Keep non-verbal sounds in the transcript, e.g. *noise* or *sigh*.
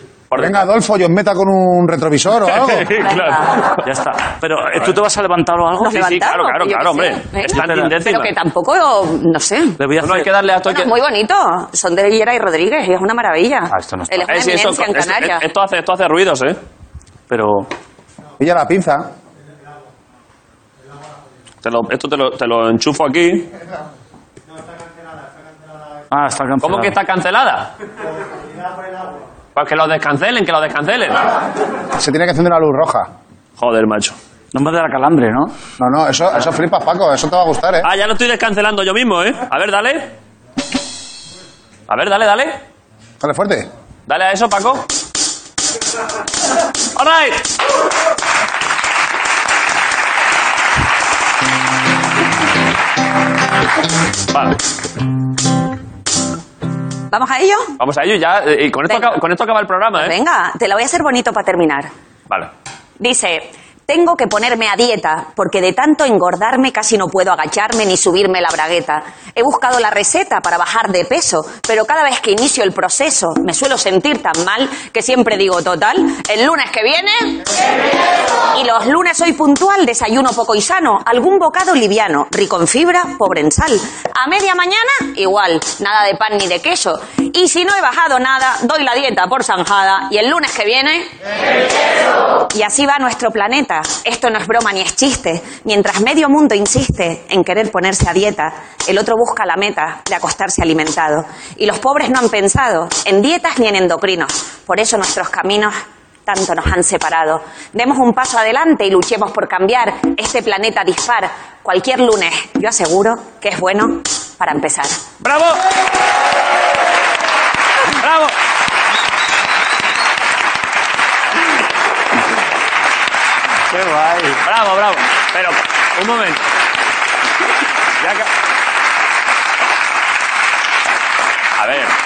Venga, Adolfo, yo os meta con un retrovisor o *laughs* algo. Venga. *laughs* Ya está. Pero, eh, ¿tú te vas a levantar o algo? Nos sí, levantamos, claro, claro, que yo claro, qué sé. hombre. Venga. Están Pero- en décimas. Pero que tampoco, no sé. Le voy a No, hay hacer- que darle a esto... hay Bueno, que- es muy bonito. Son de Higuera y Rodríguez y es una maravilla. Ah, esto no está- Él es una Eh, sí, eminencia esto, en es- Canarias. es- esto hace, esto hace ruidos, ¿eh? Pero Pilla la pinza. Te lo- esto te lo, te lo enchufo aquí. ah, está cancelado. ¿Cómo que está cancelada? Pues que lo descancelen, que lo descancelen. Se tiene que encender una luz roja. Joder, macho. No me dará calambre, ¿no? No, no, eso, eso flipas, Paco. Eso te va a gustar, ¿eh? Ah, ya lo estoy descancelando yo mismo, ¿eh? A ver, dale. A ver, dale, dale. Dale fuerte. Dale a eso, Paco. All right. Vale, ¿Vamos a ello? vamos a ello ya. eh, Y con esto, Venga. acaba, con esto acaba el programa, ¿eh? Venga, te la voy a hacer bonito para terminar. Vale. Dice, tengo que ponerme a dieta porque de tanto engordarme casi no puedo agacharme ni subirme la bragueta. He buscado la receta para bajar de peso, pero cada vez que inicio el proceso me suelo sentir tan mal que siempre digo, total, el lunes que viene... Y los lunes soy puntual, desayuno poco y sano, algún bocado liviano, rico en fibra, pobre en sal. A media mañana, igual, nada de pan ni de queso. Y si no he bajado nada, doy la dieta por zanjada y el lunes que viene... Y así va nuestro planeta. Esto no es broma ni es chiste. Mientras medio mundo insiste en querer ponerse a dieta, el otro busca la meta de acostarse alimentado. Y los pobres no han pensado en dietas ni en endocrinos. Por eso nuestros caminos tanto nos han separado. Demos un paso adelante y luchemos por cambiar este planeta dispar. Cualquier lunes, yo aseguro que es bueno para empezar. ¡Bravo! ¡Bravo! Qué guay. Bravo, bravo. Pero, un momento. Ya, ca- A ver.